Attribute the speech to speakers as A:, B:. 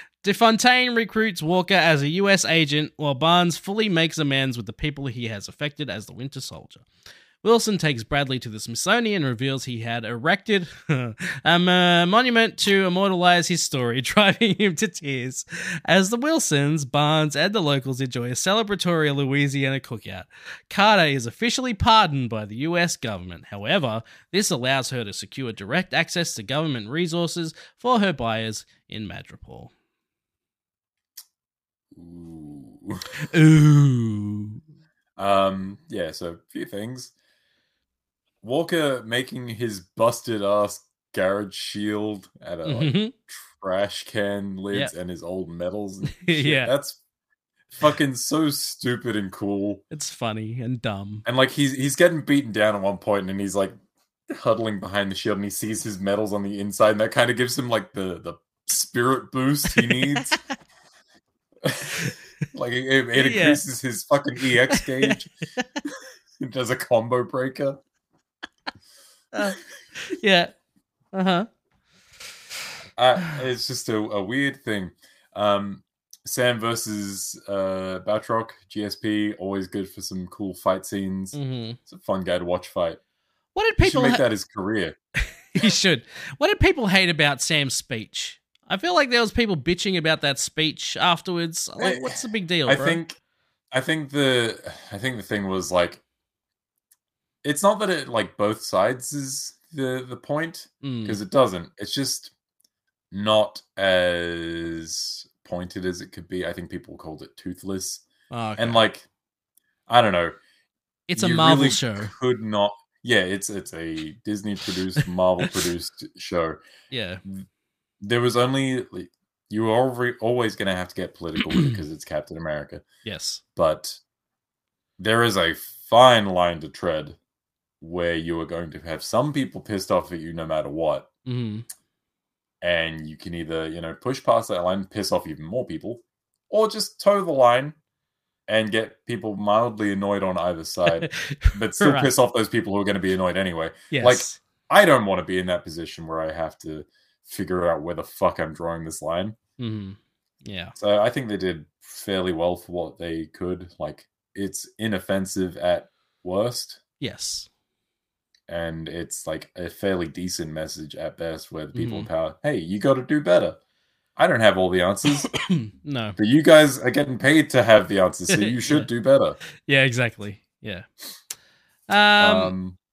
A: DeFontaine recruits Walker as a U.S. agent, while Barnes fully makes amends with the people he has affected as the Winter Soldier. Wilson takes Bradley to the Smithsonian and reveals he had erected um, a monument to immortalize his story, driving him to tears as the Wilsons, Barnes, and the locals enjoy a celebratory Louisiana cookout. Carter is officially pardoned by the US government. However, this allows her to secure direct access to government resources for her buyers in Madripoor.
B: Ooh.
A: Ooh.
B: Um, yeah, so a few things. Walker making his busted ass garage shield out of like,
A: Mhm.
B: trash can lids and his old medals. And shit.
A: Yeah.
B: That's fucking so stupid and cool.
A: It's funny and dumb.
B: And like he's he's getting beaten down at one point and he's like huddling behind the shield and he sees his medals on the inside and that kind of gives him like the the spirit boost he needs. like it, it it
A: Yeah.
B: increases his fucking EX gauge. it does a combo breaker.
A: Yeah. Uh huh.
B: Uh, it's just a, a weird thing. Um, Sam versus uh, Batroc, GSP, always good for some cool fight scenes.
A: hmm
B: It's a fun guy to watch fight.
A: What did
B: He should
A: people
B: make
A: ha-
B: that his career.
A: you should. What did people hate about Sam's speech? I feel like there was people bitching about that speech afterwards. Like, what's the big deal?
B: Eh, I
A: bro?
B: think, I think the, I think the thing was like, it's not that it like both sides is the the point
A: Mm.
B: because it doesn't. It's just not as pointed as it could be. I think people called it toothless,
A: Oh, okay.
B: and like, I don't know.
A: it's a
B: you
A: Marvel
B: really
A: show.
B: Could not. Yeah, it's it's a Disney produced, Marvel produced show.
A: Yeah.
B: There was only like, you were alre- always going to have to get political with it because it's Captain America.
A: Yes.
B: but there is a fine line to tread where you are going to have some people pissed off at you no matter what
A: hmm
B: and you can either you know push past that line piss off even more people or just toe the line and get people mildly annoyed on either side, but still
A: Right.
B: piss off those people who are going to be annoyed anyway.
A: Yes.
B: Like, I don't want to be in that position where I have to figure out where the fuck I'm drawing this line.
A: Mhm. Yeah.
B: So I think they did fairly well for what they could. Like it's inoffensive at worst,
A: Yes.
B: and it's like a fairly decent message at best where the people in
A: Mhm.
B: power, hey, you gotta do better. I don't have all the answers,
A: no.
B: but you guys are getting paid to have the answers, so you should
A: Yeah.
B: do better.
A: Yeah. Exactly. Yeah. Um,
B: Um,